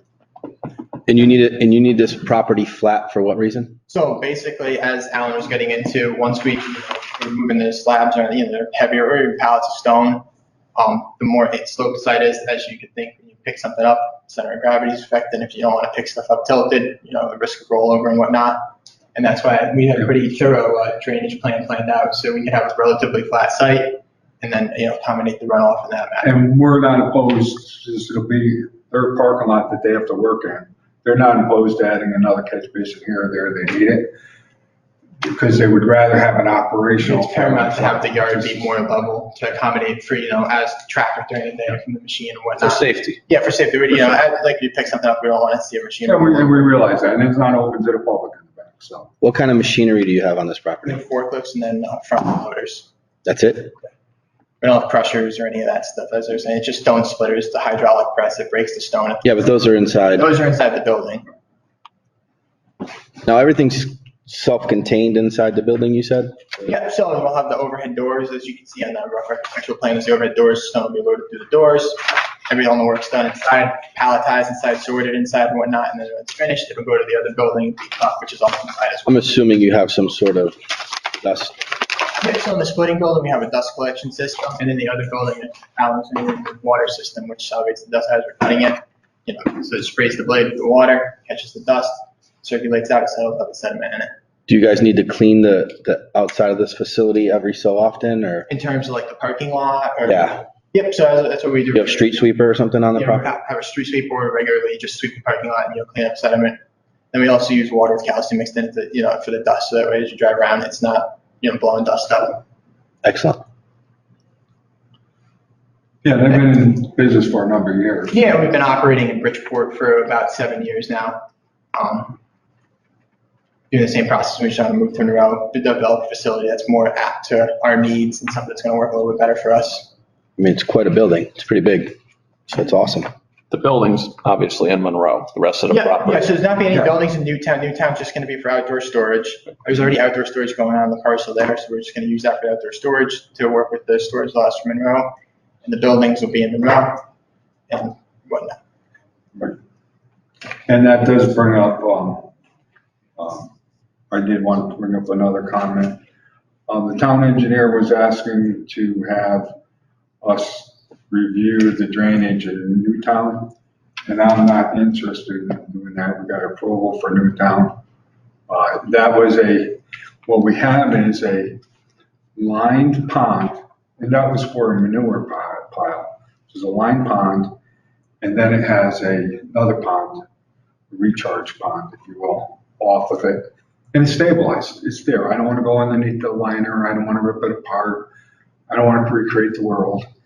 And you need it, and you need this property flat for what reason? So basically, as Alan was getting into, once we were moving the slabs or, you know, they're heavier or even pallets of stone, um, the more it sloped side is, as you could think, when you pick something up, center of gravity is affected. If you don't want to pick stuff up tilted, you know, the risk of rollover and whatnot. And that's why we had a pretty thorough uh, drainage plan planned out, so we could have a relatively flat site and then, you know, accommodate the runoff in that manner. And we're not opposed, this will be their parking lot that they have to work in. They're not opposed to adding another catch basin here or there, they need it. Because they would rather have an operational. It's paramount to have the yard be more level to accommodate for, you know, as traffic during the day from the machine and For whatnot. safety. Yeah, for safety, you know, I'd like you to pick something up, we don't want to see a machine. Yeah, we, and we realize that, and it's not open to the public in the back, so. What kind of machinery do you have on this We property? have forklifts and then uh, front loaders. That's it? We don't have crushers or any of that stuff, as I was saying, it's just stone splitters, the hydraulic press that breaks the stone. Yeah, but those are inside. Those are inside the building. Now, everything's self-contained inside the building, you said? Yeah, so we'll have the overhead doors, as you can see on the rough architectural plan, is the overhead doors, stone will be loaded through the doors. Every element work's done inside, palletized inside, sorted inside and whatnot, and then when it's finished, it'll go to the other building, which is also inside as well. I'm assuming you have some sort of dust. Yeah, so in the splitting building, we have a dust collection system, and in the other building, Alan's in the water system, which salvages the dust as we're cutting it. You know, so it sprays the blade with the water, catches the dust, circulates out, settles up the sediment in it. Do you guys need to clean the, the outside of this facility every so often, or In terms of like the parking lot or. Yeah. Yep, so that's- that's what we do. you have street sweeper or something on the Yeah, we property? have have a street sweeper regularly, just sweep the parking lot and, you know, clean up sediment. And we also use water with calcium mixed in it, to, you know, for the dust, so that way as you drive around, it's not, you know, blowing dust up. Excellent. Yeah, they've been in business for a number of years. Yeah, we've been operating in Bridgeport for about seven years now. Um, Doing the same process, we just want to move to a row, develop a facility that's more apt to our needs and something that's going to work a little bit better for us. I mean, it's quite a building. It's pretty big. So it's awesome. The buildings, obviously, in Monroe, the rest of the Yeah, yeah, property. so there's not be any Yeah. buildings in Newtown, Newtown's just going to be for outdoor storage. There's already outdoor storage going on in the parcel there, so we're just going to use that for outdoor storage to work with the storage laws for Monroe. And the buildings will be in Monroe and whatnot. And that does bring up, um, um, I did want to bring up another comment. Um, the town engineer was asking to have us review the drainage in Newtown, and I'm not interested in doing that. We got approval for Newtown. Uh, that was a, what we have is a lined pond, and that was for a manure pi- pile. There's a lined pond, and then it has a, another pond recharge pond, if you will, off of it. And it's stabilized, it's there. I don't want to go underneath the liner, I don't want to rip it apart. I don't want to recreate the world.